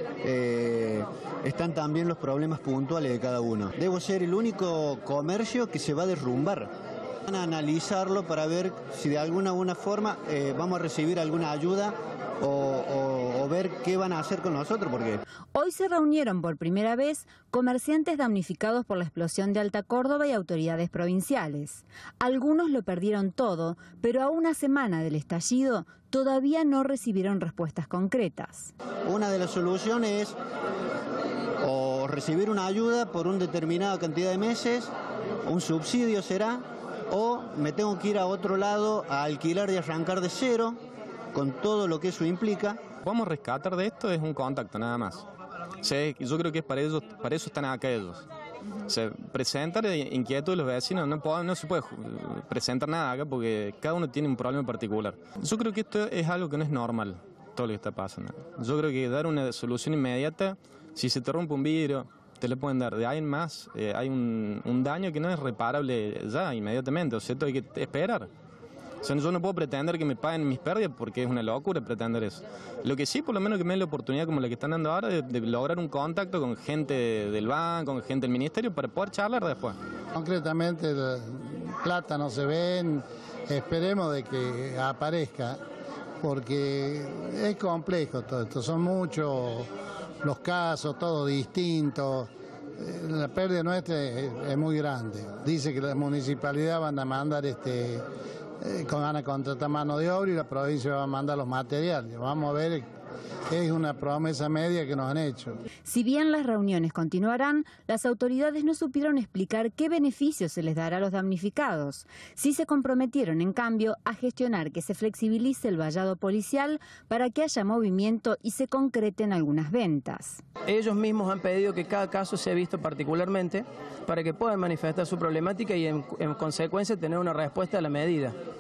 eh, están también los problemas puntuales de cada uno. Debo ser el único comercio que se va a derrumbar. Van a analizarlo para ver si de alguna una forma eh, vamos a recibir alguna ayuda o- o ver qué van a hacer con nosotros, porque Hoy se reunieron por primera vez comerciantes damnificados por la explosión de Alta Córdoba y autoridades provinciales. Algunos lo perdieron todo, pero a una semana del estallido todavía no recibieron respuestas concretas. una de las soluciones es o recibir una ayuda por una determinada cantidad de meses, un subsidio será, o me tengo que ir a otro lado a alquilar y arrancar de cero, con todo lo que eso implica. A rescatar de esto es un contacto nada más. Sea, yo creo que para ellos, para eso están acá ellos. O sea, presentar inquietud de los vecinos, no, puedo- no se puede presentar nada acá porque cada uno tiene un problema particular. Yo creo que esto es algo que no es normal, todo lo que está pasando. Yo creo que dar una solución inmediata, si se te rompe un vidrio, te lo pueden dar. De ahí en más, eh, hay un, un daño que no es reparable ya, inmediatamente. O sea, esto hay que esperar. Yo no puedo pretender que me paguen mis pérdidas porque es una locura pretender eso. Lo que sí, por lo menos que me den la oportunidad como la que están dando ahora de, lograr un contacto con gente del banco, con gente del ministerio para poder charlar después. Concretamente, plata no se ven, esperemos de que aparezca, porque es complejo todo esto, son muchos los casos, todo distinto. Eh, La pérdida nuestra es, es muy grande. Dice que la municipalidad van a mandar este, eh, con- van a contratar mano de obra y la provincia va a mandar los materiales. Vamos a ver, es una promesa media que nos han hecho. Si bien las reuniones continuarán, las autoridades no supieron explicar qué beneficios se les dará a los damnificados. Sí se comprometieron, en cambio, a gestionar que se flexibilice el vallado policial para que haya movimiento y se concreten algunas ventas. Ellos mismos han pedido que cada caso sea visto particularmente para que puedan manifestar su problemática y en, en consecuencia tener una respuesta a la medida.